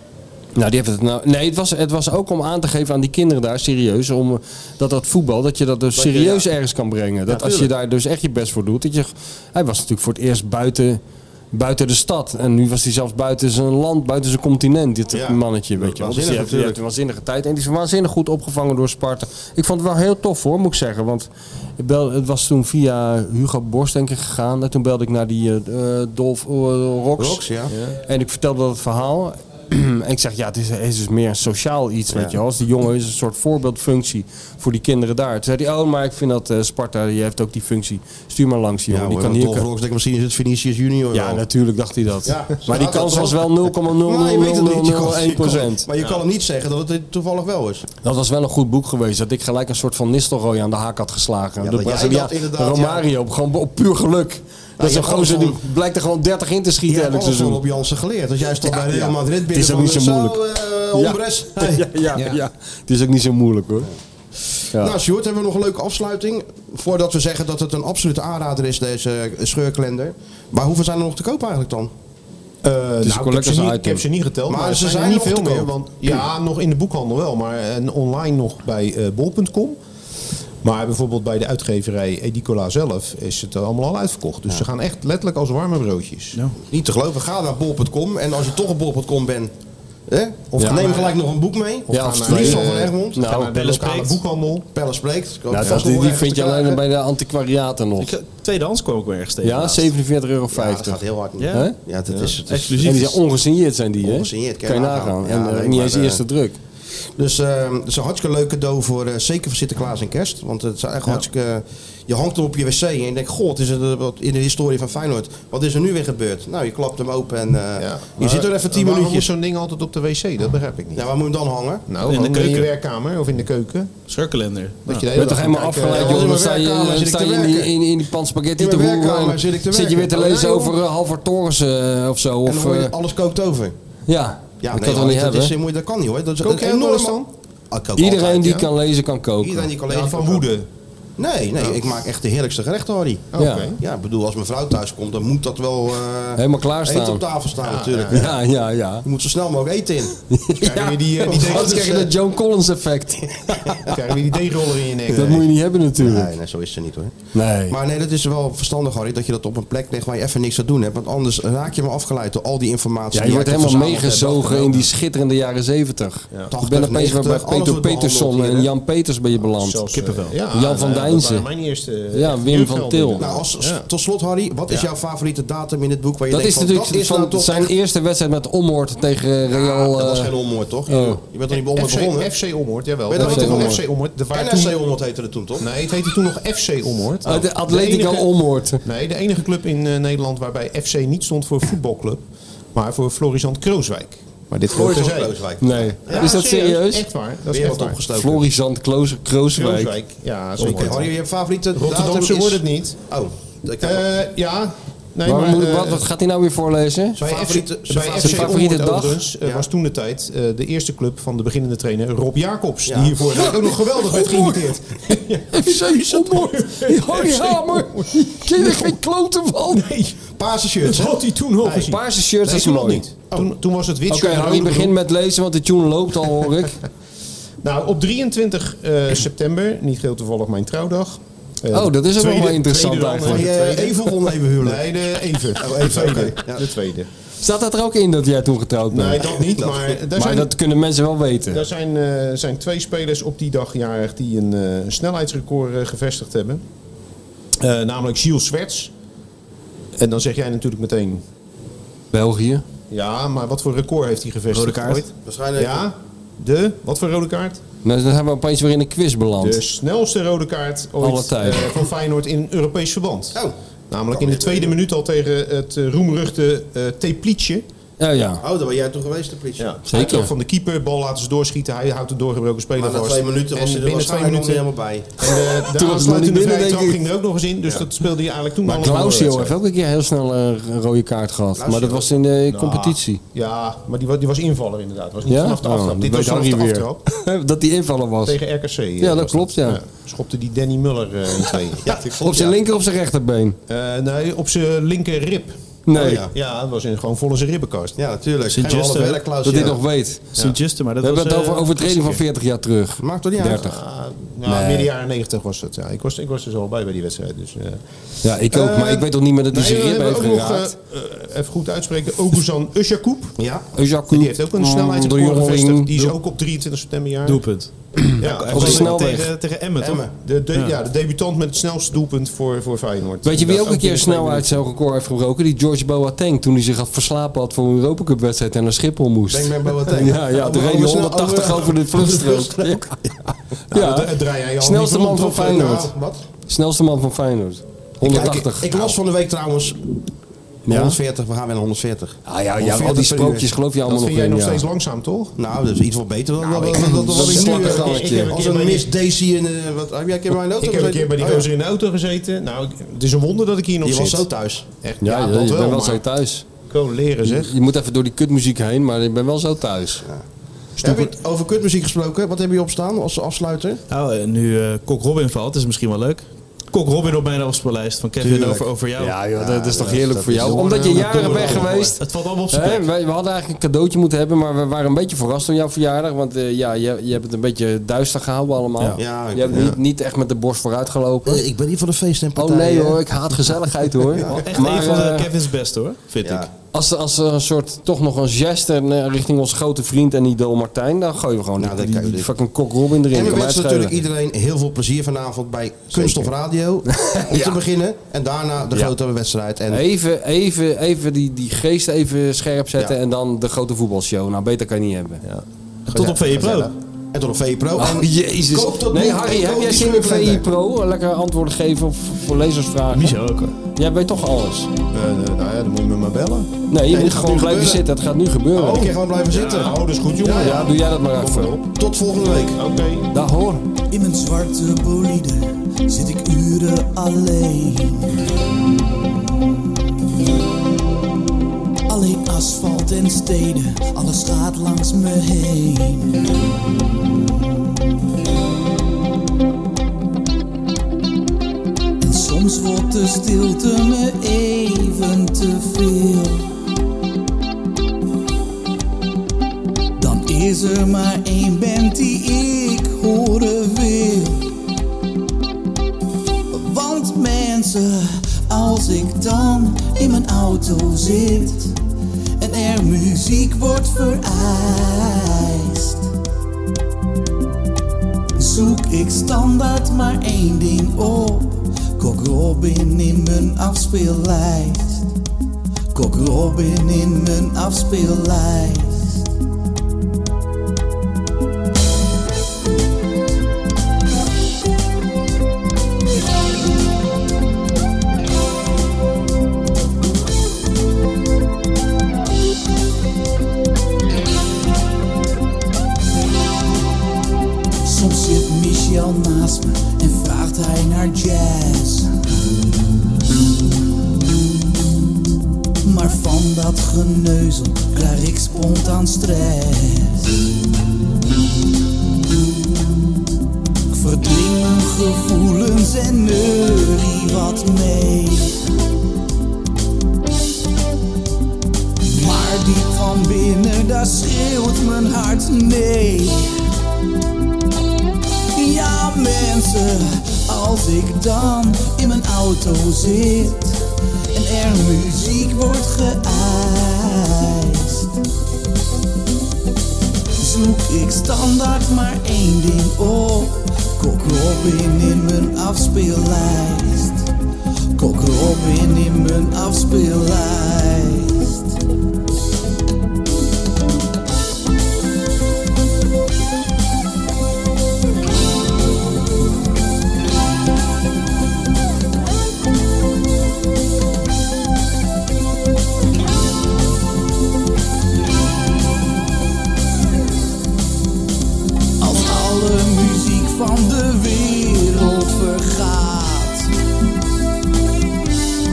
Nou, die heeft het nou. Nee, het was, het was ook om aan te geven aan die kinderen daar, serieus, om eh, dat dat voetbal, dat je dat dus je, serieus ja. ergens kan brengen. Dat Ja, als je tuurlijk. daar dus echt je best voor doet. Dat je, hij was natuurlijk voor het eerst buiten, buiten de stad. En nu was hij zelfs buiten zijn land, buiten zijn continent, dit Ja. mannetje. Weet je wel. Dus Waanzinnig die heeft, die heeft natuurlijk. een waanzinnige tijd. En die is waanzinnig goed opgevangen door Sparta. Ik vond het wel heel tof hoor, moet ik zeggen. Want ik bel, het was toen via Hugo Borst denk ik gegaan. En toen belde ik naar die eh, eh, Dolf eh, Rox. Rox, ja. En ik vertelde dat verhaal. en ik zeg, ja, het is, het is dus meer een sociaal iets, weet je wel. Als die jongen is een soort voorbeeldfunctie voor die kinderen daar. Toen zei hij, oh, maar ik vind dat eh, Sparta, die heeft ook die functie. Stuur maar langs, die Ja, jongen. hoor, die kan want hier... Dolf Rox, denk ik, misschien is het Vinicius Junior Ja, wel. natuurlijk dacht hij dat. Ja, maar die dat kans wel. was wel 0,0001%. Maar je weet het niet, je kan- je kan- Maar je kan hem niet zeggen dat het toevallig wel is. Dat was wel een goed boek geweest. Dat ik gelijk een soort van Nistelrooy aan de haak had geslagen. Ja, de dat jij Braziliaan dat inderdaad, Romario, gewoon op puur geluk. dat is je een hebt alles gozer die van- blijkt er gewoon 30 in te Je schieten hebt elk alles seizoen. wel op Jansen geleerd. Als jij stond Ja, bij Real ja. Madrid Het binnen is ook van, niet zo eh, moeilijk. Zo, eh, Hombres. Ja. Hey. Ja, ja, Ja. ja. het is ook niet zo moeilijk hoor. Ja. Nou, Sjoerd, hebben we nog een leuke afsluiting. Voordat we zeggen dat het een absolute aanrader is, deze scheurkalender. Maar hoeveel zijn er nog te koop eigenlijk dan? nou, ik, heb collectors ze niet, item. ik heb ze niet geteld, maar, Maar er ze zijn, er zijn niet nog veel te meer. koop. Want, ja, nog in de boekhandel wel, maar eh, en online nog bij eh, bol.com. Maar bijvoorbeeld bij de uitgeverij Edicola zelf is het allemaal al uitverkocht. Dus ze gaan echt letterlijk als warme broodjes. Niet te geloven, ga naar bol.com. En als je toch op bol.com bent, hè? of Ja, neem maar- gelijk nog een boek mee. Ja, Of of het twee. liefst al van Eh, Egmond. nou, Ga naar de Pelle lokale spreekt. boekhandel. Pelle spreekt. Nou, dat, Vast nog die, wel die ergens vind te je alleen krijgen. bij de antiquariaten nog. Ik, tweedehands kwam ik weer ergens tegen. Ja, laatst. 47,50 euro. Ja, dat gaat heel hard. Ja. Hè? Ja, dat is het. is- Exclusief. En die zijn ongesigneerd zijn die, hè? Ongesigneerd, kan je nagaan. Ja, en eh, nee, niet maar eens de de- eerste druk. Dus eh, het is een hartstikke leuk cadeau voor, eh, zeker voor Sinterklaas en kerst. Want het is echt hartstikke... Je hangt hem op je wc en je denkt, god, is het eh, wat in de historie van Feyenoord. Wat is er nu weer gebeurd? Nou, je klapt hem open en eh, je Maar zit er even tien waarom minuutjes. moet zo'n ding altijd op de wc? Dat begrijp ik niet. Ja, waar moet je hem dan hangen? Nou, In de in de keuken. werkkamer of in de keuken. Scheurkalender. Dat Nou. je de Je hele bent toch dag helemaal gaat kijken. afgeleid, ja, joh. in Dan mijn sta je, werkkamer dan zit ik sta te je in, die, werken. in, in die pan spaghetti In te mijn roeren. werkkamer en zit ik te je weer te werken. lezen Oh, nee, over eh, Halvard Torres eh, of zo. En dan Of, hoor je, eh, alles kookt over. ja, Ja, nee, dat kan toch hoor, niet dat, hebben? is- moet je- dat kan niet hoor. Dat is Kook een jij ook wel eens enorme- Ah, ik kook Iedereen altijd, die ja. kan lezen, kan koken. Iedereen die kan lezen. Ja, van woede. Nee, nee, ik maak echt de heerlijkste gerechten, Harry. Ja. Oh, Oké. Ja, ik bedoel, als mijn vrouw thuis komt, dan moet dat wel eh, Helemaal klaarstaan. eten op tafel staan natuurlijk. Ja, ja, ja. Je moet zo snel mogelijk eten in. Krijg je die, eh, die, Anders deeg- krijg je dat Joan Collins effect. krijg je die deegroller in je nek. Dat moet je niet hebben natuurlijk. Nee, nee, zo is ze niet hoor. Nee. Maar nee, dat is wel verstandig, Harry, dat je dat op een plek legt waar je even niks aan doen hebt. Want anders raak je me afgeleid door al die informatie. Ja, je die wordt jij helemaal verzameld hebt meegezogen in afgelopen. die schitterende jaren zeventig. Ik 80, ben opeens weer 90, bij alles Peter wordt behandeld Peterson hier, en hè? Jan Peters ben je beland. Kippenvel. Jan van Dijnsen. eh, Dat waren mijn eerste. eh, Ja, Wim van Til. jeugdhelden. Nou, als, tot slot, Harry, wat is jouw favoriete datum in dit boek? Waar je Dat is denkt natuurlijk van, dat is van nou toch zijn echt- eerste wedstrijd met onmoord tegen Ah, Real. dat was eh, geen onmoord, toch? Je oh. bent toch niet bij onmoord begonnen? FC, FC Ommoord, jawel. Ben je Dat dat heette niet gewoon begonnen? FC Ommoord. Er waren En toen- FC Ommoord heette het toen, toch? Nee, het heette toen nog FC Ommoord. Oh, de De Atletico enige- Ommoord. Nee, de enige club in eh, Nederland waarbij FC niet stond voor voetbalclub, maar voor Florisant Krooswijk. Maar dit Floris van terzijde. Klooswijk. Nee. Ja, is dat serieus? Echt waar. Dat is Weer echt wat waar. opgestoken. Florisant Kloos- Krooswijk. Krooswijk. Ja, Oké, zeker. Oh, Harry, je favoriete datum Rotterdamse is- wordt het niet. Oh, dat kan wel. Eh, ja. Nee, Waarom moet ik- eh, wat, wat gaat hij nou weer voorlezen? Bij favoriete- FC, zijn bij favoriete dus? FC favoriete Ommoord dag? overigens, eh, Ja. was toen de tijd eh, de eerste club van de beginnende trainer Rob Jacobs. Ja. Oh, Die hiervoor ook nog geweldig werd geïmiteerd. FC Ommoord. Harry Hamer. Ken er geen kloten van. Paarse shirts, hè? Dat had hij toen nog gezien. Paarse shirts Nee, is toen nog mooi. Oh. niet. Toen, toen was het wit Oké, shirt en Harry rode begint broek. met lezen, want de tune loopt al hoor ik. Nou, op 23 eh, september, niet heel toevallig mijn trouwdag. Eh, Oh, dat is ook tweede- wel interessant tweede dan, eigenlijk. eh, de tweede. Even of oneven huwelijk? Nee, de even. Oh, even, de tweede. oké. Ja. De tweede. Staat dat er ook in dat jij toen getrouwd bent? Nee, dat niet, maar... daar maar zijn- dat kunnen mensen wel weten. Er zijn, eh, zijn twee spelers op die dag jarig die een eh, snelheidsrecord eh, gevestigd hebben. Eh, namelijk Gilles Swerts. En dan zeg jij natuurlijk meteen... België. Ja, maar wat voor record heeft hij gevestigd? Rode kaart. ooit? Waarschijnlijk. Ja, de... Wat voor rode kaart? Nou, dan hebben we opeens weer in een quiz beland. De snelste rode kaart ooit Alle tijden. eh, van Feyenoord in een Europees verband. Oh. Namelijk in de tweede minuut al tegen het eh, roemruchte eh Teplietje. Ja, ja. Oh, daar ben jij toen geweest, de politie. Zeker. Uitloop van de keeper, bal laten ze doorschieten. Hij houdt een doorgebroken speler Maar na vast. twee minuten was En hij er binnen twee waarschijnlijk nog minuten niet helemaal bij. En eh, de Toen was het nog aansluitende niet binnen, vrije denk trap ik. ging er ook nog eens in. Dus dat speelde hij eigenlijk toen Maar al een Clausio heeft wedstrijd. ook een keer heel snel eh, een rode kaart gehad. Maar dat was in de competitie. Nou, Ja, maar die was, die was invaller inderdaad. Was niet Ja? vanaf de Oh, aftrap. dat Dit was weet vanaf Harry de weer. aftrap. dat die invallen was. Tegen RKC. eh, Ja, dat was klopt, ja. Schopte die Danny Muller eh, in twee. ja, Op zijn linker of zijn rechterbeen? Eh, nee, op zijn linker rib. Nee, Ja, ja dat was in, gewoon vol in zijn ribbenkast. Ja, natuurlijk. Sint Geen Justen, halve werk, Klaus. dat dit Ja. nog weet. Sint-Justen, maar dat We hebben was... het over eh, overtreding van 40 jaar terug. Maakt toch niet uit. 30. Ah, ja, midden jaren 90 was dat. Ja. Ik, was, ik was er zo bij bij die wedstrijd. Dus, eh. Ja, ik ook. maar ik weet nog niet meer dat hij Ehm, Nee, zijn we rib hebben heeft ook nog, geraakt. eh, eh, even goed uitspreken, Oguzan Ushakoub. Ja. Jacques, Die heeft ook Oh, een snelheidsrecord gevestigd. Die is ook op 23 september jaar. Doelpunt. Ja, Hij was was snelweg. Tegen, tegen Emmen, toch? De, de- ja. Ja. de debutant met het snelste doelpunt voor, voor Feyenoord. Weet je wie Dat ook een keer een in de tweede snelheidsrecord heeft gebroken? Die George Boateng toen hij zich had verslapen had voor een Europa Cup wedstrijd en naar Schiphol moest. Denk maar bij wat denk. Ja, ja, toen reed hij 180 over de vluchtstrook. Ja. minuut. Dat- dat draai jij al Snelste niet man rond, of, eh, van Feyenoord. nou, wat? Snelste man van Feyenoord. Ik, 180. ik las van de week trouwens. Ja? 140, we gaan weer naar 140. Ah ja, ja, 140 al die per uur. sprookjes geloof je allemaal Dat nog vind jij in. nog ja. steeds langzaam, toch? Nou, dat is iets wel beter dan Nou, wat ik- wat- wat- dat wat is ik een nu... slappergalletje. eh, ik- ik- Als een Miss Daisy en... eh, wat- Heb jij een keer bij een auto Ik heb een keer bij die oh gezeten? gozer in de auto gezeten. Nou, ik- het is een wonder dat ik hier nog Oh, ja. Je zit. was zo thuis. Echt, ja, Ja, ja, dat wel, je bent wel maar zo thuis. gewoon leren zeg. Je moet even door die kutmuziek heen, maar ik ben wel zo thuis. Heb je over kutmuziek gesproken? Wat heb je opstaan als afsluiter? Nou, eh, nu eh Kok Robin valt, is misschien wel leuk. Kok Robin op mijn afspeellijst van Kevin Tuurlijk. over, over jou. Ja, joh, dat is toch dat- heerlijk dat voor is jou. een- Omdat je dat jaren doen we weg wel. geweest. Het valt allemaal op zijn Hè, plek. wij, we hadden eigenlijk een cadeautje moeten hebben, maar we waren een beetje verrast door jouw verjaardag. Want eh, ja, je, je hebt het een beetje duister gehouden allemaal. Ja. Ja, je hebt ja. niet, niet echt met de borst vooruit gelopen. Eh, Ik ben niet van de feesten en oh partijen. nee hè? hoor, ik haat gezelligheid hoor. Echt maar een van de eh, Kevin's best hoor, vind Ja. ik. als, er- als er een soort, toch nog een geste eh, richting onze grote vriend en idool Martijn, dan gooien we gewoon Nou, die, dat kan die- je doen. die fucking kok Robin erin. En we Kan mij het wensen natuurlijk schelen. iedereen heel veel plezier vanavond bij Kunststof Radio. Om te beginnen. En daarna de Ja. grote wedstrijd. En Even, even, even die, die geest even scherp zetten Ja. en dan de grote voetbalshow. Nou, beter kan je niet hebben. Tot op VE Pro. En tot op VE Pro. Oh, en jezus. Koop dat nee, niet Harry, en heb koop jij die zin in snoeiplanten. VI Pro? Lekker antwoorden geven op voor lezersvragen. Michel ook hoor. Jij weet toch alles? Eh, eh, nou ja, dan moet je me maar bellen. Nee, je dat moet gaat gewoon nu blijven gebeuren. zitten. Het gaat nu gebeuren. ik kan gewoon blijven zitten. Oh, dat is goed jongen. Ja, ja. Ja, doe jij dat maar even. Tot volgende week. Oké. Daar hoor. In mijn zwarte bolide zit ik uren alleen. Alleen asfalt en steden, alles gaat langs me heen. En soms wordt de stilte me even te veel. Dan is er maar één band die ik horen wil. Want mensen, als ik dan in mijn auto zit en er muziek wordt vereist, zoek ik standaard maar één ding op. Kok Robin in mijn afspeellijst. Kok Robin in mijn afspeellijst. Soms zit Michel naast me en vraagt hij naar jazz. Maar van dat geneuzel krijg ik spontaan stress. Ik verdring mijn gevoelens en neurie wat mee. Maar diep van binnen, daar schreeuwt mijn hart nee. hart maar één ding op. Kok Robin in mijn afspeellijst. Kok Robin in mijn afspeellijst. Als alle muziek van de wereld vergaat,